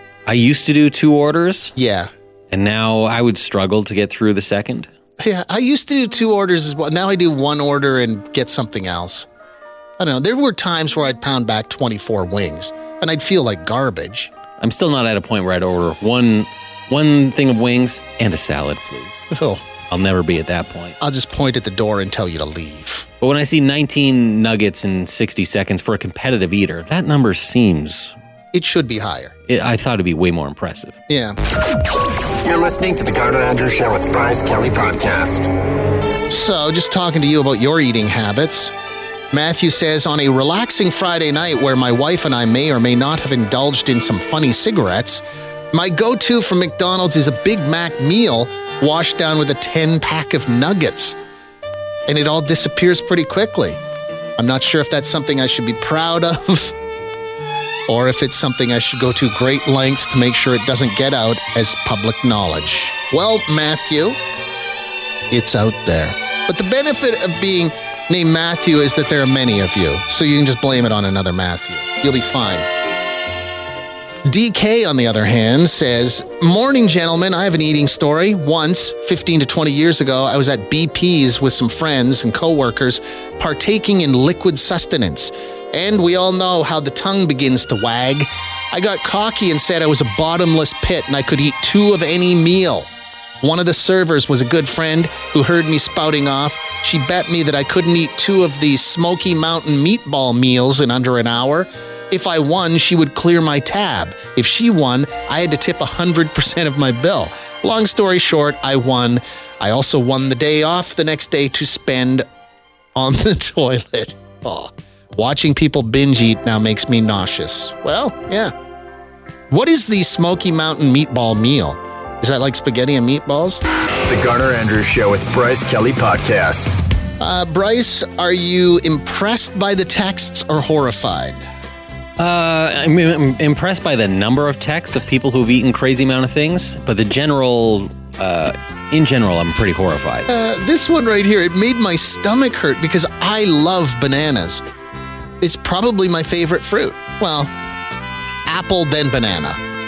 I used to do two orders, Yeah. and now I would struggle to get through the second. Yeah, I used to do two orders as well. Now I do one order and get something else. I don't know. There were times where I'd pound back 24 wings and I'd feel like garbage. I'm still not at a point where I'd order one one thing of wings and a salad, please. Oh, I'll never be at that point. I'll just point at the door and tell you to leave. But when I see 19 nuggets in 60 seconds for a competitive eater, that number seems It should be higher. it, I thought it'd be way more impressive. Yeah. You're listening to the Garner Andrews Show with Bryce Kelly Podcast. So, just talking to you about your eating habits. Matthew says on a relaxing Friday night where my wife and I may or may not have indulged in some funny cigarettes, my go to from McDonald's is a Big Mac meal washed down with a 10 pack of nuggets. And it all disappears pretty quickly. I'm not sure if that's something I should be proud of or if it's something I should go to great lengths to make sure it doesn't get out as public knowledge. Well, Matthew, it's out there. But the benefit of being named Matthew is that there are many of you, so you can just blame it on another Matthew. You'll be fine. DK, on the other hand, says, Morning, gentlemen. I have an eating story. Once, 15 to 20 years ago, I was at BP's with some friends and coworkers partaking in liquid sustenance. And we all know how the tongue begins to wag. I got cocky and said I was a bottomless pit and I could eat two of any meal. One of the servers was a good friend who heard me spouting off. She bet me that I couldn't eat two of these Smoky Mountain meatball meals in under an hour. If I won, she would clear my tab. If she won, I had to tip 100% of my bill. Long story short, I won. I also won the day off the next day to spend on the toilet. Aw. Watching people binge eat now makes me nauseous. Well, yeah. What is the Smoky Mountain meatball meal? Is that like spaghetti and meatballs? The Garner Andrews Show with Bryce Kelly Podcast. Uh, Bryce, are you impressed by the texts or horrified? Uh, I'm, I'm impressed by the number of texts of people who've eaten crazy amount of things, but the general, uh, in general, I'm pretty horrified. Uh, this one right here, it made my stomach hurt because I love bananas. It's probably my favorite fruit. Well, apple then banana.